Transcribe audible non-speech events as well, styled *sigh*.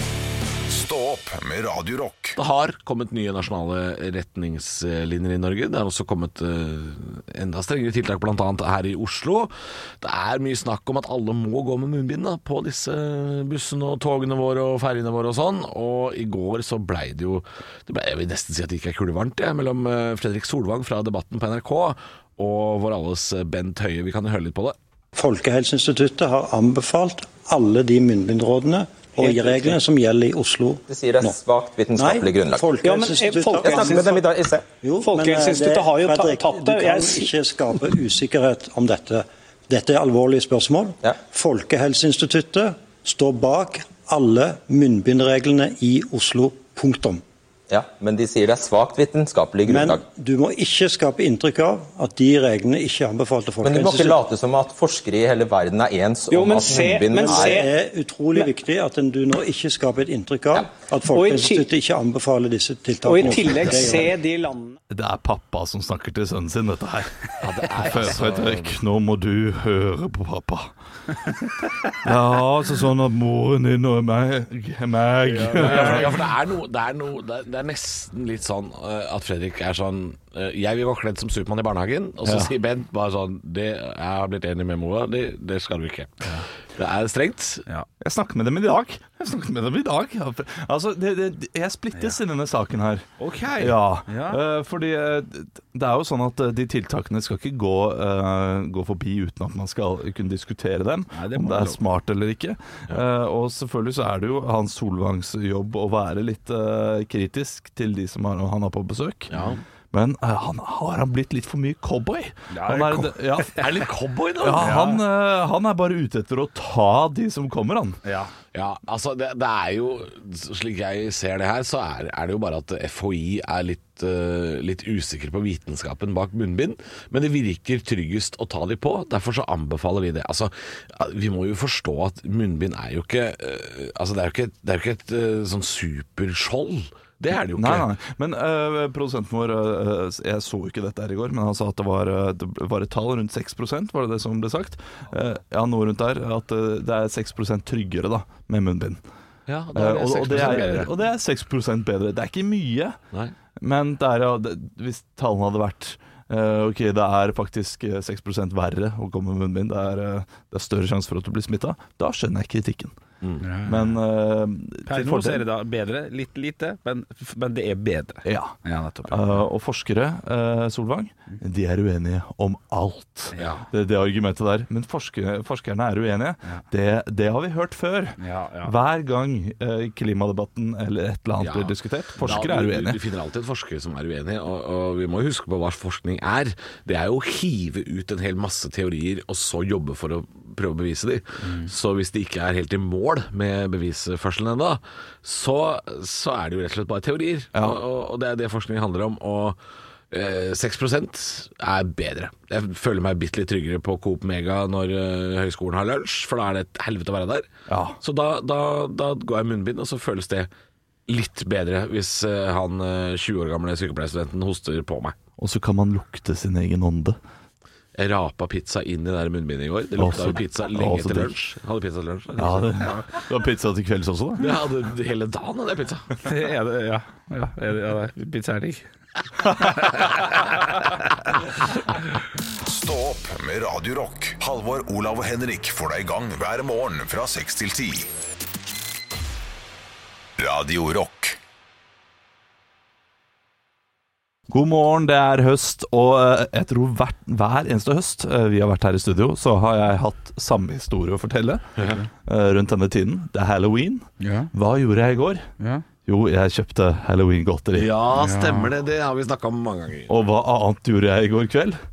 Stå opp med Radio Rock. Det har kommet nye nasjonale retningslinjer i Norge. Det har også kommet eh, enda strengere tiltak, bl.a. her i Oslo. Det er mye snakk om at alle må gå med munnbind da, på disse bussene og togene våre og ferjene våre og sånn. Og i går så blei det jo det ble, Jeg vil nesten si at det ikke er kulevarmt, jeg, mellom eh, Fredrik Solvang fra Debatten på NRK og vår alles eh, Bent Høie. Vi kan jo høre litt på det. Folkehelseinstituttet har anbefalt alle de munnbindrådene og reglene som gjelder i Oslo Du sier det er nå. svakt vitenskapelig grunnlag. Folkehelseinstituttet Jeg snakket med dem i dag i sted. eh, Jo, men, eh, Folkehelseinstituttet eh, har jo ta- Fredrik, tatt det. Du Jeg kan s- ikke skape usikkerhet om dette. Dette er alvorlige spørsmål. Ja. Folkehelseinstituttet står bak alle munnbindreglene i Oslo. Punktum. Ja, men de sier det er svakt vitenskapelig Men grunnlag. du må ikke skape inntrykk av at de reglene ikke er anbefalt av Men du må ikke Folkehelseinstituttet. late som at forskere i hele verden er ens Jo, om men at se- munnbind men Det se- er er utrolig viktig at en- du nå ikke skaper et inntrykk av at Folkehelseinstituttet ikke anbefaler disse tiltakene. Og i tillegg Det gjør se jeg. de landene Det er pappa som snakker til sønnen sin, dette *laughs* her. Fe- Fredrik, nå må du høre på pappa. *laughs* Det er altså sånn at moren din og meg, meg. Ja, for- ja, for det er noe Det er, noe, det er, det er nesten litt sånn eh, at Fredrik er sånn eh, Jeg vil gå kledd som Supermann i barnehagen, og så sier Bent bare sånn det, 'Jeg har blitt enig med mora di, det skal du ikke'. Det er strengt. Jeg snakket med dem i dag. Jeg snakket med dem i dag. Altså, det, det, jeg splittes i denne saken her. Ok. Ja, Ja. eh, fordi eh, det er jo sånn at eh, de tiltakene skal ikke gå, eh, gå forbi uten at man skal kunne diskutere dem, Nei, det må om det være er lov. smart eller ikke. Eh, og selvfølgelig så er det jo Hans Solvangs jobb å være litt eh, kritisk til de som har, han har på besøk. Men eh, han, har han blitt litt for mye cowboy? Ja, han er, co- ja, *laughs* Er det litt cowboy nå? ja, han, eh, han er bare ute etter å ta de som kommer, han. Ja. Ja, altså det, det er jo Slik jeg ser det her, så er, er det jo bare at FHI er litt, eh, litt usikker på vitenskapen bak munnbind. Men det virker tryggest å ta de på, derfor så anbefaler vi det. Altså, Vi må jo forstå at munnbind er jo ikke eh, Altså Det er jo ikke, det er jo ikke et eh, sånn superskjold. Det er det jo ikke. Nei, nei, nei. Men eh, produsenten vår eh, Jeg så jo ikke dette her i går, men han sa at det var, eh, det var et tall rundt 6 var det det som ble sagt? Eh, ja, noe rundt der. At eh, det er 6 tryggere da med munnbind. Ja, Eh, da er det og, og, det 6% er, bedre. og det er 6 bedre. Det er ikke mye, Nei. men det er, ja, det, hvis tallene hadde vært eh, ok, det er faktisk eh, 6 verre å gå med munnbind. Det er, eh, det er større sjanse for at du blir smitta. Da skjønner jeg kritikken. Mm. Men eh, Per til nå så fordel- er det da bedre. Litt lite, men, men det er bedre. ja. Ja, nettopp. Eh, og forskere, eh, Solvang, de er uenige om alt. Ja. Det, det argumentet der. Men forske, forskerne er uenige. Det, det har vi hørt før. Ja, ja. Hver gang eh, klimadebatten eller et eller annet Ja. blir diskutert. Ja, du- Forskere er Du, du uenige. finner alltid en forsker som er uenig, og, og vi må jo huske på hva forskning er. Det er jo å hive ut en hel masse teorier, og så jobbe for å prøve å bevise de. Mm. Så hvis de ikke er helt i mål med bevisførselen ennå, så, så er det jo rett og slett bare teorier. Og, og- og det er det forskning handler om. og eh, 6 er bedre. Jeg føler meg bitte litt tryggere på Coop Mega når eh, høyskolen har lunsj, for da er det et helvete å være der. Ja. Så da, da, da går jeg i munnbind, og så føles det litt bedre hvis eh, han eh, 20 år gamle sykepleierstudenten hoster på meg. Og så kan man lukte sin egen ånde. Jeg rapa pizza inn i det der munnbindet i går. Det Å, lukta så- jo pizza å, lenge så etter digg. lunsj. Jeg Hadde pizza til lunsj. Ja, det, det var pizza til kvelds også, da. Jeg hadde hele dagen hadde jeg pizza. Det er det, ja. ja, er det, ja det er pizza er digg. Stå opp med Radio Rock. Halvor, Olav og Henrik får deg i gang hver morgen fra 6 til 10. Radio Rock. God morgen, det er høst, og eh, jeg tror hvert, hver eneste høst eh, vi har vært her i studio, så har jeg hatt samme historie å fortelle eh, rundt denne tiden. Det er halloween. Ja. Hva gjorde jeg i går? Ja. Jo, jeg kjøpte halloween-godteri. Ja, stemmer det. Det har vi snakka om mange ganger. Og hva annet gjorde jeg i går kveld?